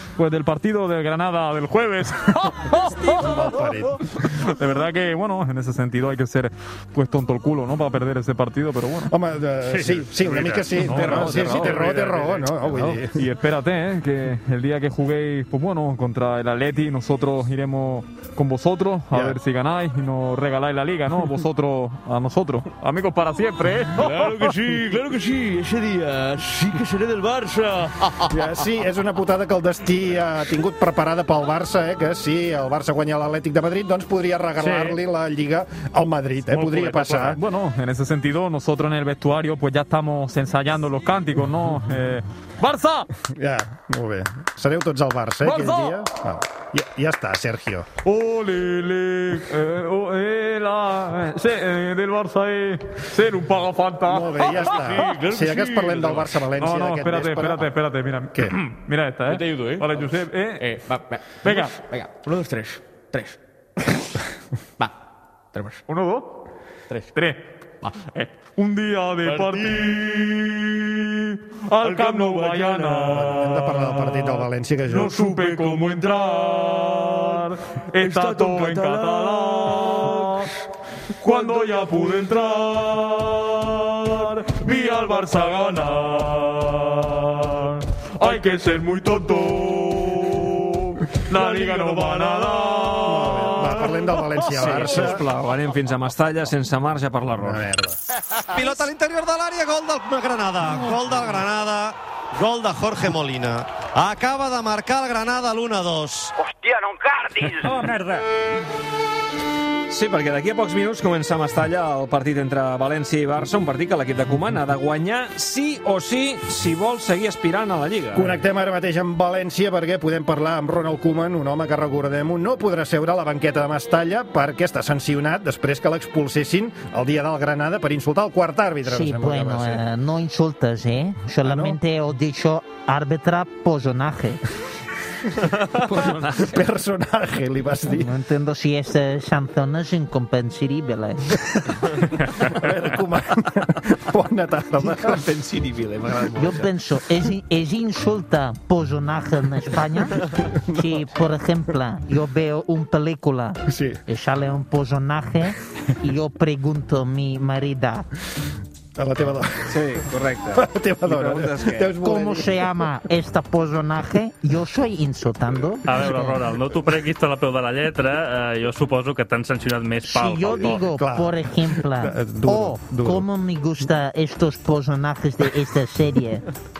Pues del partido del Granada del jueves. Mal parit. de verdad que, bueno, en ese sentido hay que ser pues tonto el culo, ¿no? Para perder ese partido, pero bueno. Home, de... sí, sí, una mica sí. No, té raó, no, sí, té sí, té raó, raó, té mira, raó, no? no, Vull dir... Y espérate, ¿eh? que el día que juguéis, pues bueno, contra el Atleti, nosotros iremos con vosotros a Ya. ver si ganáis y nos regaláis la liga, ¿no? Vosotros a nosotros. Amigos para siempre, ¿eh? Claro que sí, claro que sí. Ese día sí que seré del Barça. Ja, sí, és una putada que el destí ha tingut preparada pel Barça, eh? que si el Barça guanya l'Atlètic de Madrid, doncs podria regalar-li la Lliga al Madrid, eh? Molt podria pobret, passar. molt Bueno, en ese sentido, nosotros en el vestuario, pues ya estamos ensayando los cánticos, ¿no? Eh, ¡Barça! Ja, molt bé. Sereu tots al Barça, eh, aquell Barça! dia. Ah, ja, ja està, Sergio. Ole, le, eh, oh, eh, la, eh, se, eh, del Barça, eh, ser un pagafanta. Molt bé, ja està. Sí, clar que si de cas sí, parlem del no. Barça-València No, no, d'aquest espérate, vespre. espérate, espérate, mira. ¿Qué? Mira esta, ¿eh? Yo te ayudo, ¿eh? Vale, Josep, ¿eh? Eh, va, va. Venga. Venga, uno, dos, tres. Tres. va, tres más. Uno, dos, Tres. tres. Va. Eh. Un día de partir al Camp Nou Hem Guayana. de parlar del partit del València, que jo... No supe cómo entrar. Está todo en catalán. Cuando ya pude entrar, vi al Barça ganar. Hay que ser muy tonto. La liga no va a nadar. Va, parlem del València-Barça. Oh, Sisplau, anem fins a Mestalla sense marge per Una l'error. merda. Pilota a l'interior de l'àrea, gol del Granada. Gol del Granada, gol de Jorge Molina. Acaba de marcar el Granada l'1-2. Hòstia, no encardis! Oh, merda! Sí, perquè d'aquí a pocs minuts comença a Mestalla el partit entre València i Barça, un partit que l'equip de Coman ha de guanyar sí o sí si vol seguir aspirant a la Lliga. Connectem ara mateix amb València perquè podem parlar amb Ronald Koeman, un home que recordem no podrà seure a la banqueta de Mestalla perquè està sancionat després que l'expulsessin el dia del Granada per insultar el quart àrbitre. Sí, em sembla que bueno, va ser. Ah, eh, no insultas, ¿eh? Solamente os dicho árbitra personaje. Personaje, li vas dir. No entiendo si esta sanción es incomprensible. A veure, Koeman, bona tarda. eh? Incomprensible, m'agrada Yo pienso, ¿es, ¿es insulta personaje en España? Si, por ejemplo, yo veo una película Sí. y sale un personaje y yo pregunto a mi marida, A la teva dona. Sí, A correcte. la teva Li dona. preguntes què? Deus voler ¿cómo dir- se llama este personaje? Yo soy insultando. A veure, Ronald, no t'ho prenguis a la peu de la lletra. Eh, jo suposo que t'han sancionat més Si pel, yo pel to. digo, claro. por ejemplo, Es duro, oh, duro. cómo me gustan estos personajes de esta serie,